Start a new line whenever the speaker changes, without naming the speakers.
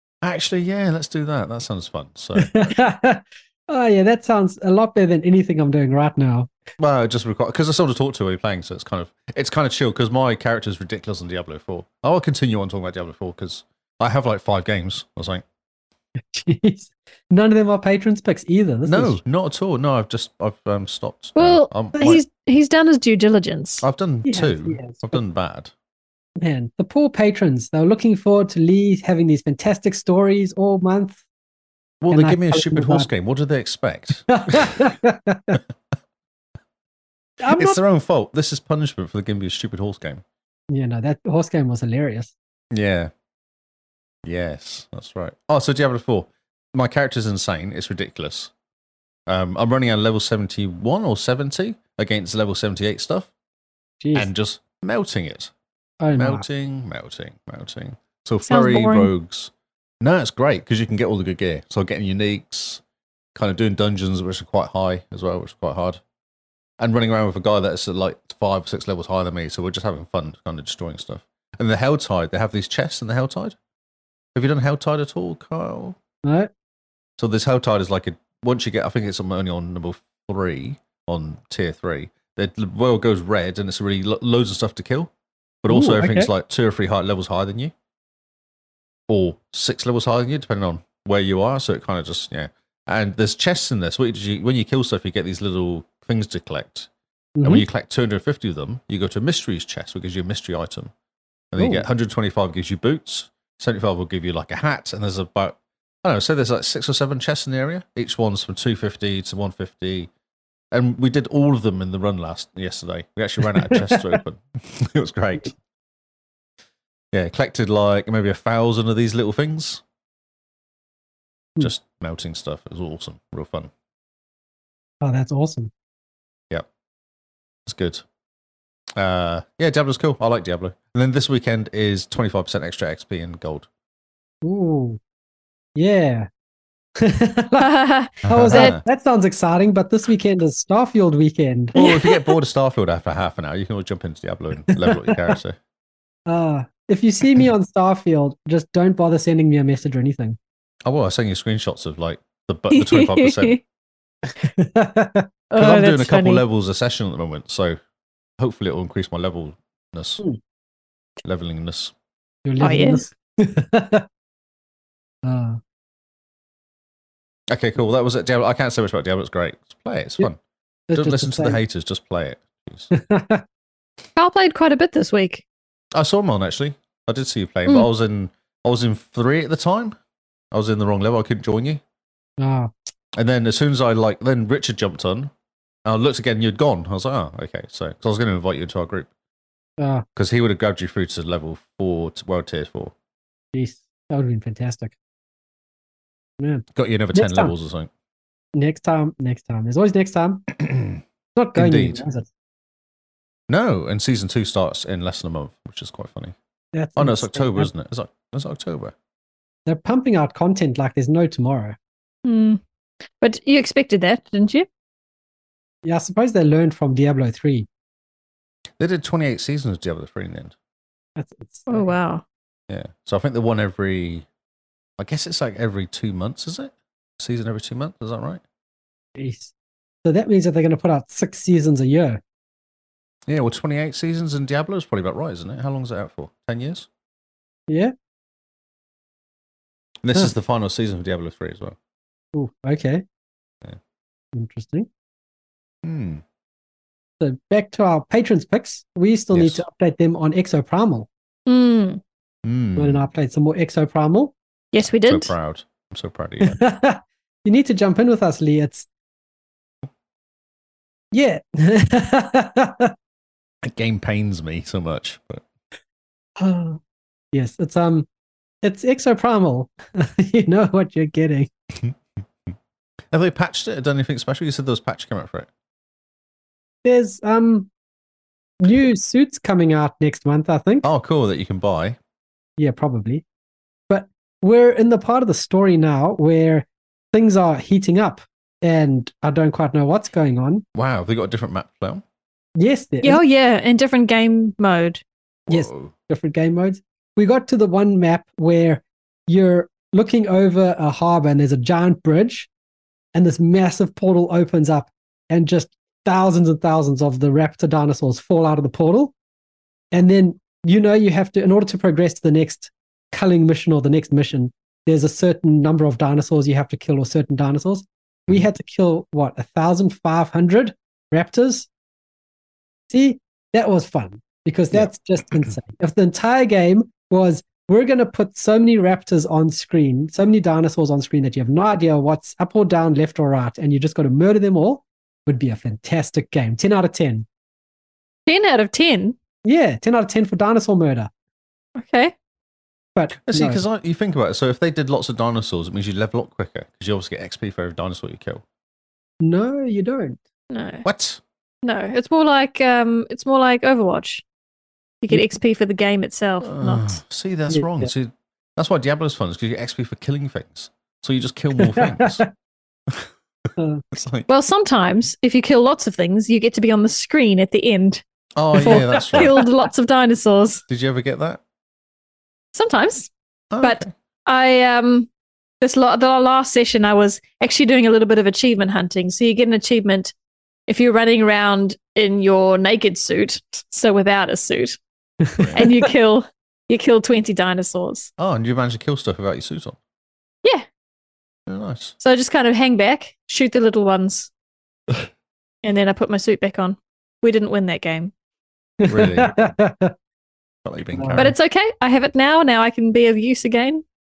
"Actually, yeah, let's do that. That sounds fun." So
oh yeah, that sounds a lot better than anything I'm doing right now.
Well, it just require because I still have to talk to when you're playing, so it's kind of it's kind of chill because my character's ridiculous on Diablo Four. I'll continue on talking about Diablo Four because I have like five games or something.
Jeez, none of them are patrons picks either. This
no,
is-
not at all. No, I've just I've um, stopped.
Well,
Uh, I'm-
But
wait,
he's he's done his due diligence.
I've done
Yes,
two.
yes,
I've
but-
done bad.
man, the poor patrons. They were looking forward to Lee having these fantastic stories all month.
Well,
And
they
I
give me a
haven't
stupid
done
horse
bad.
game. What do they expect?
I'm
it's
not.
their own fault. This is punishment for giving me a stupid horse game.
You know that horse game was hilarious.
Yeah. Yes, that's right. Oh, so Diablo 4. My character's insane. It's ridiculous. Um, I'm running at level 71 or 70 against level 78 stuff
Jeez.
and just melting it.
oh, my.
Melting, melting, melting. So
Sounds
flurry
boring.
rogues. No, it's great because you can get all the good gear. So getting uniques, kind of doing dungeons, which are quite high as well, which is quite hard. And running around with a guy that's at like five or six levels higher than me. So we're just having fun, kind of destroying stuff. And the Helltide, they have these chests in the Helltide. Have you done Helltide at all, Kyle?
No?
So this Helltide is like a once you get, I think it's only on number three on tier three. The the world goes red, and it's really lo- loads of stuff to kill, but also
Ooh,
everything's
okay.
like two or three high levels higher than you, or six levels higher than you, depending on where you are. So it kind of just yeah. and there's chests in this. What you- When you kill stuff, you get these little things to collect.
Mm-hmm.
And when you collect 250 of them, you go to a mysteries chest, which gives you a mystery item. And then you
Ooh.
get 125 gives you boots, 75 will give you like a hat, and there's about, I don't know, say there's like six or seven chests in the area. Each one's from 250 to 150. And we did all of them in the run last yesterday. We actually ran out of chests to open. It was great. Yeah, collected like maybe a thousand of these little things.
Hmm.
Just melting stuff. It was awesome. Real fun.
Oh, that's awesome.
It's good. Uh, yeah, Diablo's cool. I like Diablo. And then this weekend is 25% extra XP and gold.
Ooh, yeah. Like,
That's
oh, was
Uh-huh.
that? That sounds exciting. But this weekend is Starfield weekend.
Well, if you get bored of Starfield after half an hour, you can always jump into Diablo and level up your character.
Uh, if you see me on Starfield, just don't bother sending me a message or anything.
Oh, well, I was sending you screenshots of like the, bu- the 25%.
Oh,
Oh,
Because I'm doing a couple levels a session at the moment, so hopefully it will increase my levelness.
Hmm.
Levelingness.
You're
Oh,
living this. uh,
Okay, cool. That was it. Diablo. I can't say much about Diablo. It's great. Just play it. It's
Yeah,
fun.
it's
Don't
just
listen to the
same.
haters. Just play it. Jeez.
Carl played quite a bit this week.
I saw Mon actually. I did see you playing,
Hmm.
but
Mm.
I was in I was in three at the time. I was in the wrong level. I couldn't join you.
Ah,
And then as soon as I like, then Richard jumped on. And I looked again. You'd gone. I was like, oh, okay. So 'cause I was going to invite you into our group
ah,
because he would have grabbed you through to level four, to world tier four.
jeez, that would have been fantastic.
Got you another
Next
ten
time.
levels or
Next time, next time. There's always next time. It's
something.
not going
Indeed.
anywhere, is it?
No, and season two starts in less than a month, which is quite funny.
That's
Oh no, it's
insane.
October, isn't it? It's, like, it's October.
They're pumping out content like there's no tomorrow.
Hmm. But you expected that, didn't you?
Yeah, I suppose they learned from Diablo 3.
They did twenty-eight seasons of Diablo three in the end.
That's, it's,
Oh wow.
Yeah, so I think the one every, I guess it's like every two months, is it? Season every two months, is that right?
jeez. So that means that they're going to put out six seasons a year.
Yeah, well, twenty-eight seasons in Diablo is probably about right, isn't it? How long is it out for? Ten years.
Yeah.
And this
Huh.
is the final season for Diablo 3 as well.
Ooh, okay.
Yeah.
Interesting.
Hmm.
So back to our patrons picks. We still
Yes.
need to update them on Exoprimal.
Hmm.
Hmm.
Well, and I played some more Exoprimal.
Yes, we
so
did.
proud. I'm so proud of you.
you need to jump in with us, Lee. It's yeah.
that game pains me so much. But
Oh, yes, it's um, it's Exoprimal. you know what you're getting.
Have they patched it? Done anything special? You said there was a patch coming out for it.
There's um, new suits coming out next month. I think.
Oh, cool, that you can buy.
Yeah, probably. But we're in the part of the story now where things are heating up, and I don't quite know what's going on.
Wow, have they got a different map now?
Yes, there is
Yeah, Oh yeah, in different game mode.
Yes.
Whoa.
different game modes. We got to the one map where you're looking over a harbor and there's a giant bridge, and this massive portal opens up, and just thousands and thousands of the raptor dinosaurs fall out of the portal. And then you know you have to, in order to progress to the next culling mission or the next mission, there's a certain number of dinosaurs you have to kill or certain dinosaurs. We had to kill what a thousand five hundred raptors. See, that was fun because
Yeah.
that's just insane. If the entire game was we're going to put so many raptors on screen, so many dinosaurs on screen that you have no idea what's up or down, left or right, and you just got to murder them all, would be a fantastic game. 10 out of 10.
Ten out of ten.
Yeah, 10 out of 10 for dinosaur murder.
Okay.
But
I See,
no.
because you think about it, so if they did lots of dinosaurs, it means you level up quicker because you obviously get XP for every dinosaur you kill.
no, you don't.
No.
What?
No. It's more like um it's more like Overwatch. You get XP for the game itself, not
Ugh, Ah, see, that's
Yeah.
wrong. See, that's why Diablo's fun is because you get XP for killing things. So you just kill more things.
Uh,
It's like,
Well, sometimes if you kill lots of things, you get to be on the screen at the end.
oh,
before
yeah, that's right.
killed lots of dinosaurs.
Did you ever get that?
Sometimes
Oh,
But-
okay.
I um this la- the last session I was actually doing a little bit of achievement hunting. So you get an achievement if you're running around in your naked suit, so without a suit, and you kill you kill twenty dinosaurs.
oh, and you managed to kill stuff without your suit on.
Yeah.
Yeah, nice.
So I just kind of hang back, shoot the little ones, and then I put my suit back on. We didn't win that game,
Really?
yeah,
Not like being
But
carried.
but it's okay. I have it now. Now I can be of use again.